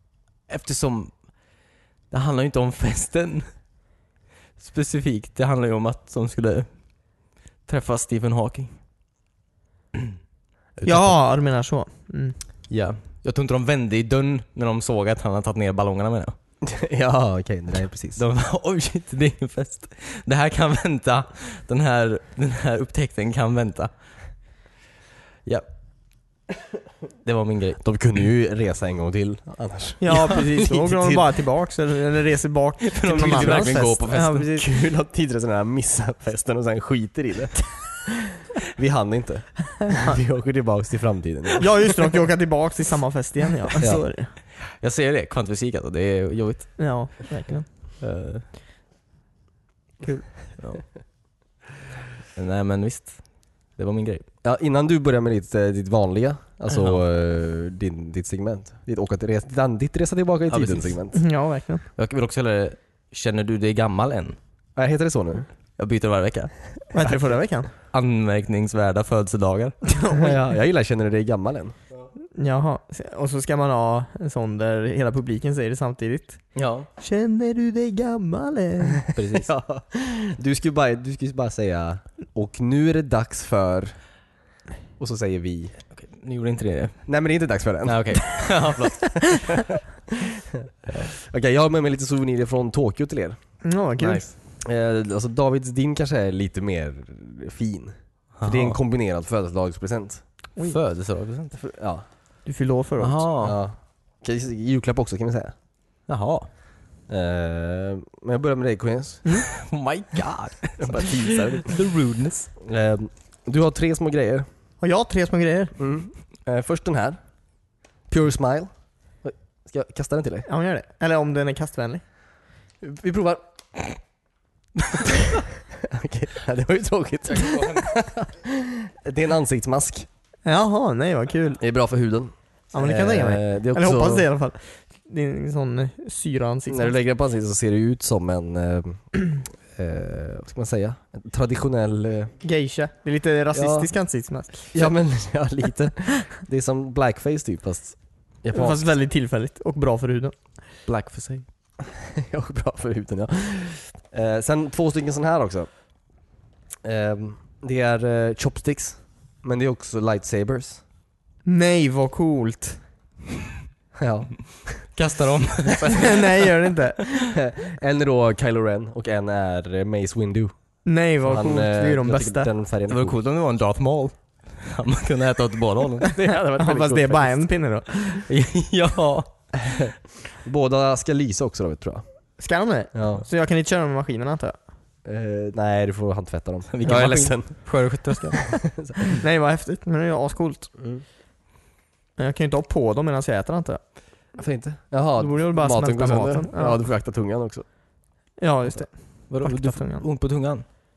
Eftersom det handlar ju inte om festen specifikt. Det handlar ju om att de skulle träffa Stephen Hawking. Ja, du menar så. Mm. Ja. Jag tror inte de vände i dörren när de såg att han hade tagit ner ballongerna menar jag. ja, okej. det där är precis. De bara, oj shit, det är ingen fest. Det här kan vänta. Den här, den här upptäckten kan vänta. Ja. Det var min grej. De kunde ju resa en gång till annars. Ja, precis. Då lite åker de till. bara tillbaks eller, eller reser bak till de vill ju verkligen gå på festen. Ja, precis. Kul att tidsresenärerna missar festen och sen skiter i det. Vi hann inte. Vi åker tillbaks till framtiden. ja just det, de kan åka tillbaks till samma fest igen ja. Så är det. Jag ser det, kvantfysik alltså. Det är jobbigt. Ja, verkligen. Eh, Kul. Ja. Nej men visst. Det var min grej. Ja, innan du börjar med ditt, eh, ditt vanliga, alltså Ja. eh, din, ditt segment. Ditt, åka till res, ditt- ditt resa tillbaka i Ja, tiden precis. segment. Ja, verkligen. Jag vill också kalla det, känner du dig gammal än? Äh, heter det så nu? Jag byter varje vecka. Vad hette det förra veckan? Anmärkningsvärda födelsedagar. ja, jag gillar Känner du dig gammal än? Jaha, och så ska man ha en sån där hela publiken säger det samtidigt. Ja, Känner du dig gammal än? precis. Ja. Du ska ju bara, du ska ju bara säga Och nu är det dags för Och så säger vi Okej, nu gjorde inte det det. Nej men det är inte dags för den Nej okej. ja, förlåt. Okej, jag har med mig lite souvenirer från Tokyo till er Ja, vad kul. Nice. eh, Alltså Davids, din kanske är lite mer fin För det är en Jaha. kombinerad födelsedagspresent Oj. Födelsedagspresent? För- Ja, Du fyllde år förra året. Jaha. ja. Okej, Julklapp också kan vi säga Jaha. eh, Men jag börjar med dig Queens Oh my god. Jag bara teasar lite. The rudeness. eh, Du har tre små grejer Har jag tre små grejer? Eh, först den här. Pure Smile. Oj, Ska jag kasta den till dig? Ja, hon gör det. Eller om den är kastvänlig. Vi provar. Okej, ja, det var ju tråkigt. Det är en ansiktsmask. Jaha, nej vad kul. Det är bra för huden. Ja men det kan jag tänka mig. Eh, Det är också, Eller hoppas det i alla fall. Det är en sån eh, syraansiktsmask. När du lägger den på ansiktet så ser det ut som en, eh, eh, vad ska man säga? En traditionell, eh, Geisha. Det är lite rasistisk ansiktsmask. ja men ja, lite. Det är som blackface typ fast japanskt. Fast väldigt tillfälligt och bra för huden. Black för sig. Ja, bra för huden ja. Eh, sen två stycken sån här också. Ehm, det är eh, chopsticks, men det är också lightsabers. Nej vad coolt! Ja. Kasta dem. nej gör det inte. en är då Kylo Ren och en är eh, Mace Windu. Nej vad Han, coolt, det är ju eh, de jag tycker bästa. Den färgen Det är vore cool. coolt om det var en Darth Maul. Ja, man kunde äta åt båda hållen. det hade varit Ja, väldigt fast coolt det är bara faktiskt. en pinne då. ja. Båda ska lysa också då, tror jag. Ska de det? Ja. Så jag kan inte köra med maskinerna antar jag? Eh, nej, du får handtvätta dem. Vilken jag är maskin. ledsen. Skördeskytterska. Nej vad häftigt, men det är ju ascoolt. Mm. Men jag kan ju inte ha på dem medan jag äter antar jag. Varför inte? Jaha, Då borde jag väl bara maten går smälta sönder. maten. Ja. Ja. du får akta tungan också. Ja just det. Vadå? Akta Du tungan. får ont på tungan?